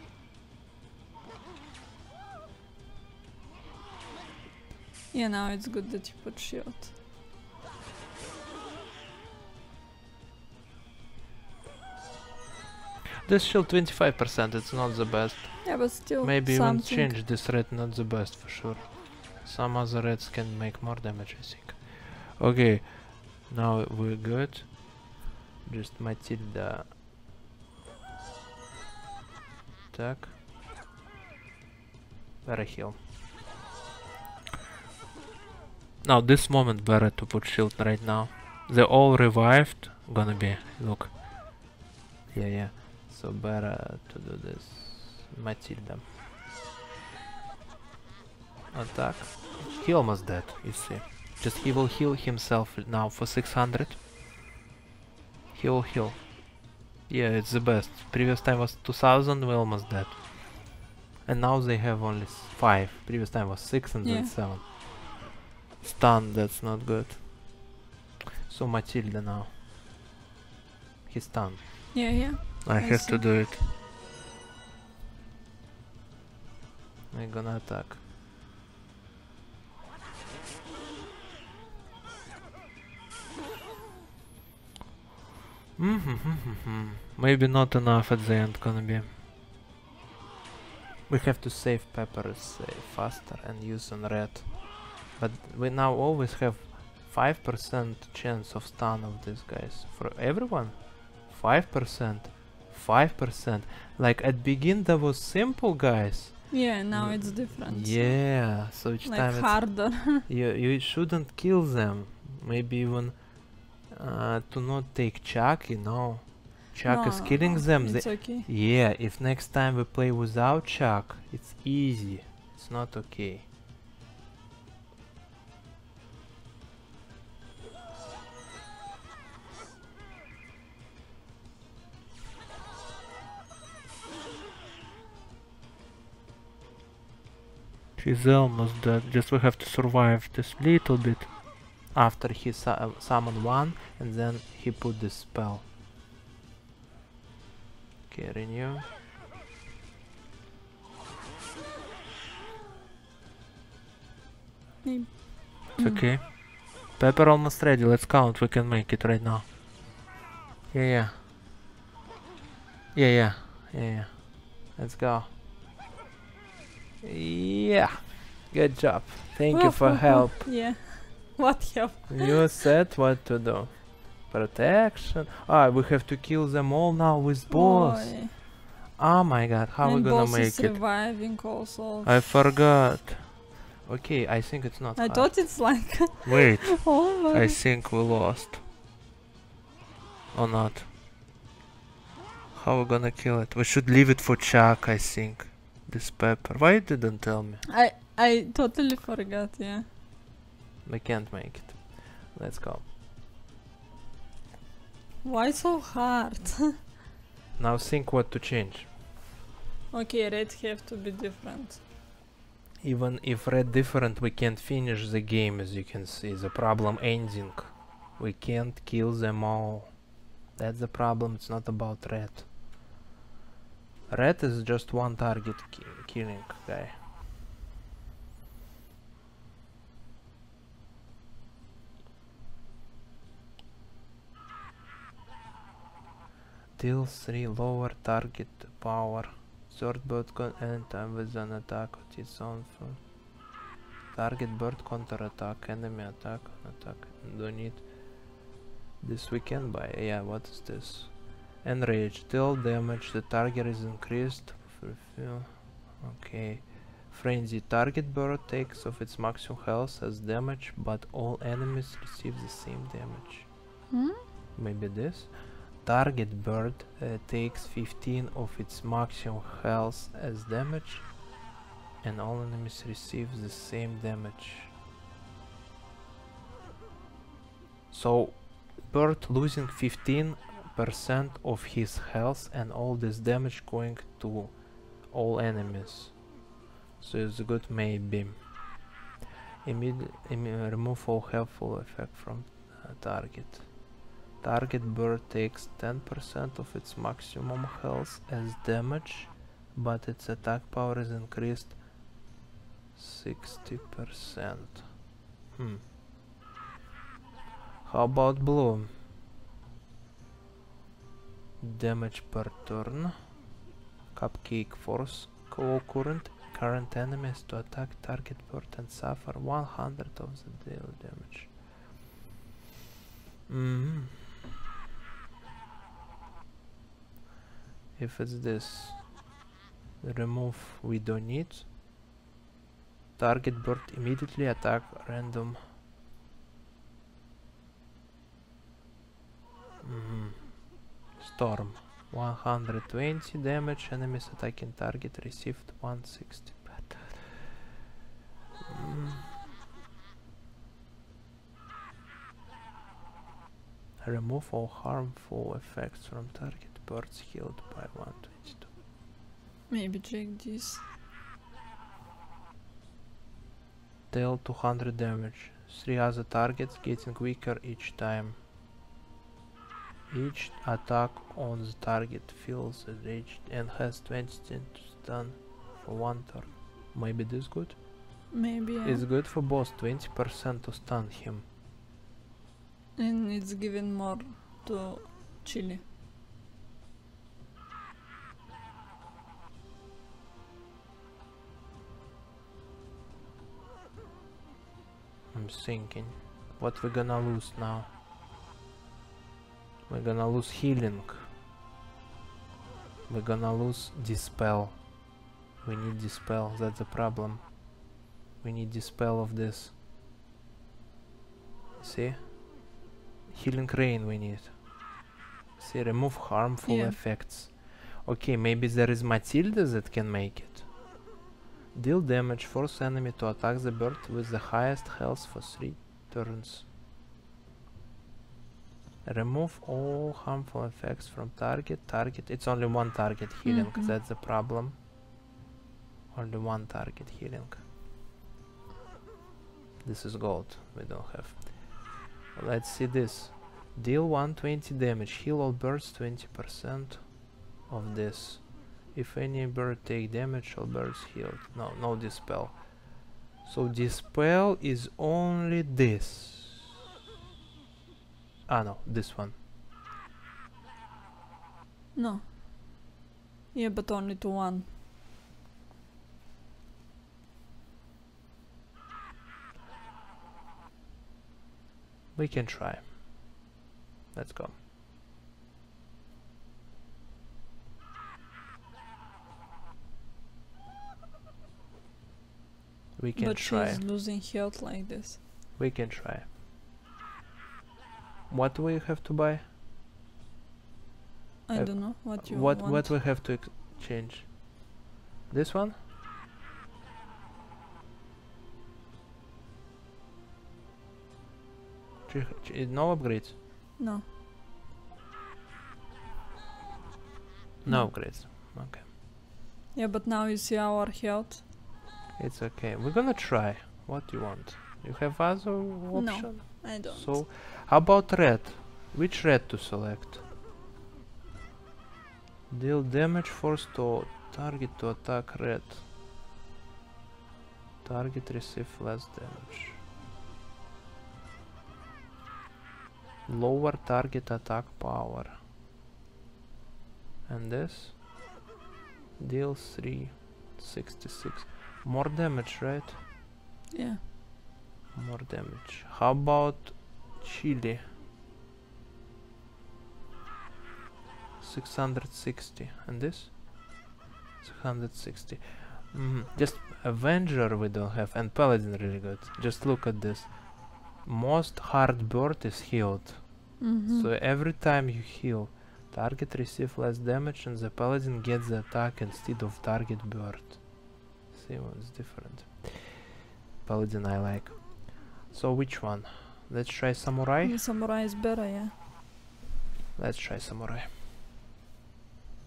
Yeah, now it's good that you put shield. This shield 25%, it's not the best. Yeah, but still Maybe even change this red, not the best for sure. Some other reds can make more damage, I think. Okay, now we're good. Just Matilda. Attack. Better heal. Now this moment better to put shield right now. They all revived. Gonna be look. Yeah, yeah. So better to do this. Matilda. Attack. He almost dead, you see. Just he will heal himself now for 600. He will heal. Yeah, it's the best. Previous time was 2000, we almost dead. And now they have only 5. Previous time was 6 and Yeah. then 7. Stun, that's not good. So Matilda now. He's stunned. Yeah, yeah. I, I have to do it. I'm gonna attack. Mm-hmm. Maybe not enough at the end gonna be. We have to save peppers uh, faster and use on red. But we now always have 5% chance of stun of these guys. For everyone? 5%? 5%? Like at begin that was simple guys. Yeah, now Mm, it's different. Yeah, so each Like time it's harder. you you shouldn't kill them. Maybe even uh, to not take Chuck, you know. Chuck is killing no, them. It's They- okay. yeah, if next time we play without Chuck, it's easy. It's not okay. She's almost dead. Just we have to survive this little bit. After he su summoned one, and then he put this spell. Okay, renew. It's okay. Pepper almost ready. Let's count. We can make it right now. Yeah, yeah. Yeah, yeah. Yeah, yeah. Let's go. Yeah. Good job. Thank you for help. Yeah. What help? You said what to do. Protection. Ah, we have to kill them all now with boss. Oi. Oh my god, how are we gonna make is it? reviving also. I forgot. Okay, I think it's not I hard. thought it's like Wait, over. I think we lost. Or not. How are we gonna kill it? We should leave it for Chuck, I think. This pepper. Why you didn't tell me? I I totally forgot. Yeah. We can't make it. Let's go. Why so hard? Now think what to change. okay, red have to be different. Even if red different, we can't finish the game as you can see. The problem ending. We can't kill them all. That's the problem, it's not about red. Red is just one target ki killing guy. Deal 3 lower target power. Third bird con anytime with an attack with its own food. Target bird counter attack, enemy attack, attack. Don't need this we can buy. Yeah, what is this? Enrage. Deal damage. The target is increased. Okay. Frenzy. Target bird takes of its maximum health as damage, but all enemies receive the same damage. Hmm? Maybe this. Target bird uh, takes 15 of its maximum health as damage, and all enemies receive the same damage. So, bird losing 15% of his health and all this damage going to all enemies. So it's good maybe. Immediate remove all helpful effect from uh, target. Target bird takes 10% of its maximum health as damage, but its attack power is increased 60%. Hmm. How about blue? Damage per turn. Cupcake force co current enemies to attack target bird and suffer 100 of the daily damage. Mm. If it's this, remove we don't need. Target bird immediately attack random. Storm. 120 damage, enemies attacking target received 160. But, mm. Remove all harmful effects from target birds healed by 122. Maybe check this. Deal 200 damage. Three other targets getting weaker each time. Each attack on the target feels enraged and has 20 to stun for one turn. Maybe this good? Maybe. yeah. It's good for boss, 20% to stun him. And it's given more to Chili. I'm thinking, what we're gonna lose now? We're gonna lose healing. We're gonna lose dispel. We need dispel, that's the problem. We need dispel of this. See? Healing rain we need. See, remove harmful Yeah. effects. Okay, maybe there is Matilda that can make it. Deal damage, force enemy to attack the bird with the highest health for 3 turns. Remove all harmful effects from target. Target, it's only one target healing, Mhm. that's the problem. Only one target healing. This is gold, we don't have. Let's see this. Deal 120 damage, heal all birds 20% of this. If any bird take damage, all birds healed. No, no dispel. So dispel is only this. Ah no, this one. No. Yeah, but only to one. We can try. Let's go. We can but try. she's losing health like this. We can try. What do we have to buy? I Uh, don't know what you what want. what we have to exchange? This one? No upgrades. No. No No. upgrades. Okay, Yeah, but now you see our health. it's okay. We're gonna try. What do you want? You have other option? I don't. So, how about red? Which red to select? Deal damage force to target to attack red. Target receive less damage. Lower target attack power. And this deals 366. More damage, right? Yeah. More damage. How about Chili? 660. And this? 660. Mm, just Avenger we don't have, and Paladin really good. Just look at this. Most hard bird is healed. Mm-hmm. So every time you heal, target receive less damage and the paladin gets the attack instead of target bird. See what's different. Paladin I like. So which one? Let's try samurai. The samurai is better, yeah. Let's try samurai.